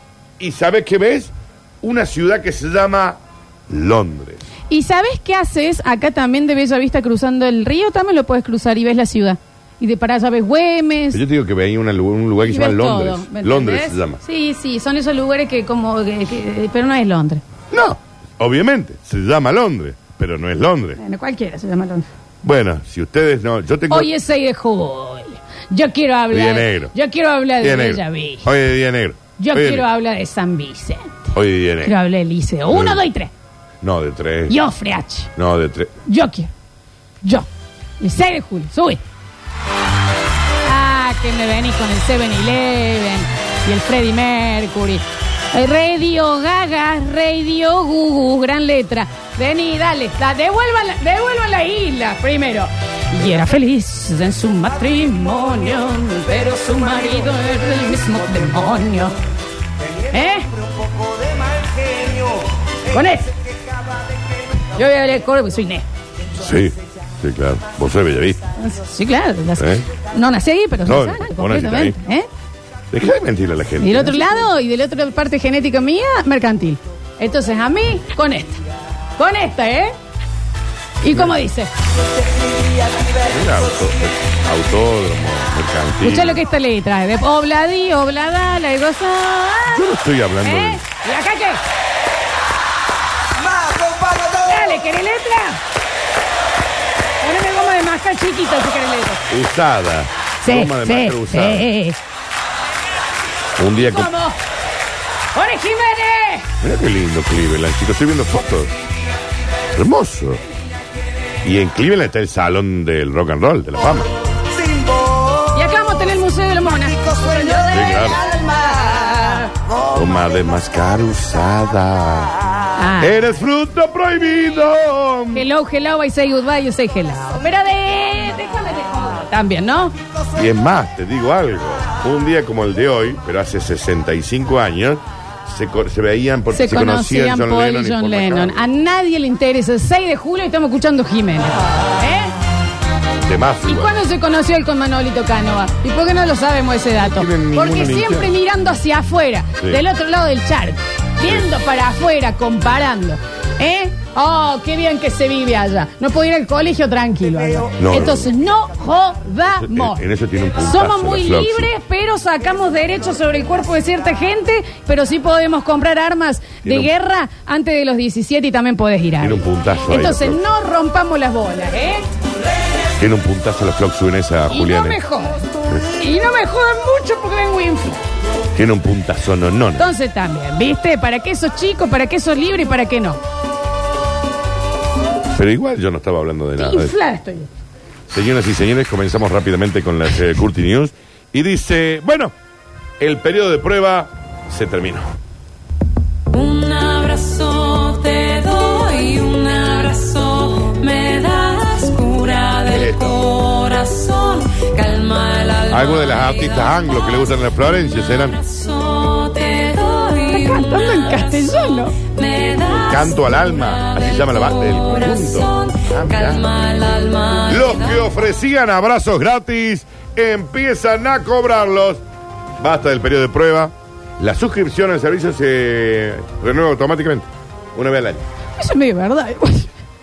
y sabes qué ves una ciudad que se llama Londres. ¿Y sabes qué haces acá también de Bella Vista cruzando el río? También lo puedes cruzar y ves la ciudad. Y de para allá ves Güemes. Pero yo te digo que veía una lu- un lugar que y se llama ves todo, Londres. ¿me Londres entendés? se llama. Sí, sí, son esos lugares que como... que- que- pero no es Londres. No, obviamente, se llama Londres, pero no es Londres. Bueno, cualquiera se llama Londres. Bueno, si ustedes no, yo tengo... Hoy es 6 de julio. Yo quiero Día hablar... negro. Yo quiero hablar día de negro. Bella Vista. Hoy es día negro. Yo Hoy es quiero negro. hablar de San Vicente. Hoy es día negro. Quiero hablar de Liceo. Uno, Sí. dos y tres. No, de tres. Yo, Freach. No, de tres. Yo quiero. Yo. El 6 de julio. Sube. Ah, que me venís con el 7-Eleven y el Freddie Mercury. Eh, Radio Gaga, Radio Gugu, gran letra. Vení, dale, da- devuelvan, la, devuelvan la isla primero. Y era feliz en su matrimonio, pero su marido era el mismo demonio. ¿Eh? Con eso. Yo voy a ver el coro porque soy negro. Sí, sí, claro. Vos sos de Bellavista. Sí, claro. las- ¿Eh? No nací ahí, pero No, soy sana, vos naciste completamente. ¿eh? Dejá de mentir a la gente. Y del otro lado, y de la otra parte genética mía, mercantil. Entonces, a mí, con esta. Con esta, ¿eh? Y como dice, Un auto- autódromo, mercantil. escucha lo que esta ley trae. De obladí, oblada, la goza. Yo no estoy hablando ¿Eh? de... ¿Y acá qué? Dale, ¿querés letra? Poneme goma de mascar chiquita si querés letra. Usada. Goma de Sí, mascar sí, usada. sí. Un día con... ¿Cómo? ¡Ore Jiménez! Mira qué lindo Cleveland, chicos. Estoy viendo fotos. Hermoso. Y en Cleveland está el salón del rock and roll, de la fama. Y acá vamos a tener el Museo de la Mona. Toma de mascar usada. Ah. Eres fruto prohibido. Hello, hello, I say goodbye, you say hello. Pero de, déjame de joder. También, ¿no? Y es más, te digo algo. Un día como el de hoy, pero hace 65 años, se, co- se veían porque Se, se, conocían John Paul Lennon y John Paul Lennon. A McCartney. nadie le interesa. El 6 de julio y estamos escuchando Jiménez. ¿Eh? Temazo ¿Y igual. cuándo se conoció él con Manolito Cánova? ¿Y por qué no lo sabemos ese dato? No tienen Porque ninguna siempre licencia. mirando hacia afuera, Sí. del otro lado del charco, viendo para afuera, comparando. ¿Eh? Oh, qué bien que se vive allá. No puedo ir al colegio tranquilo. allá. No, Entonces, no jodamos. En- en eso tiene un puntazo Somos la muy Floxy. libres, pero sacamos derechos sobre el cuerpo de cierta gente, pero sí podemos comprar armas de Tiene un- guerra antes de los 17 y también podés ir a. Tiene un puntazo ahí, la Entonces, Floxy. no rompamos las bolas, ¿eh? Tiene un puntazo la Floxu en esa, Y no Juliana. me jodan. Y no me jodan mucho porque vengo infla. Tiene un puntazo no, no. no. Entonces también, ¿viste? ¿Para qué sos chico? ¿Para qué sos libre? ¿Y para qué no? Pero igual yo no estaba hablando de nada. Infla estoy. Señoras y señores, comenzamos rápidamente con las eh, Curti News. Y dice, bueno, el periodo de prueba se terminó. Un abrazo te doy, un abrazo me das cura del Esto. corazón, calma el alma. Algo de las artistas anglo que le gustan las Florencia Un serán abrazo te doy, Está un cantando en abrazo castellano. me das Canto al alma, cura así se llama la banda, el conjunto. Ah, mirá. calma el alma. Los que ofrecían abrazos gratis empiezan a cobrarlos. Basta del periodo de prueba. La suscripción al servicio se renueva automáticamente. Una vez al año. Eso es medio verdad. igual.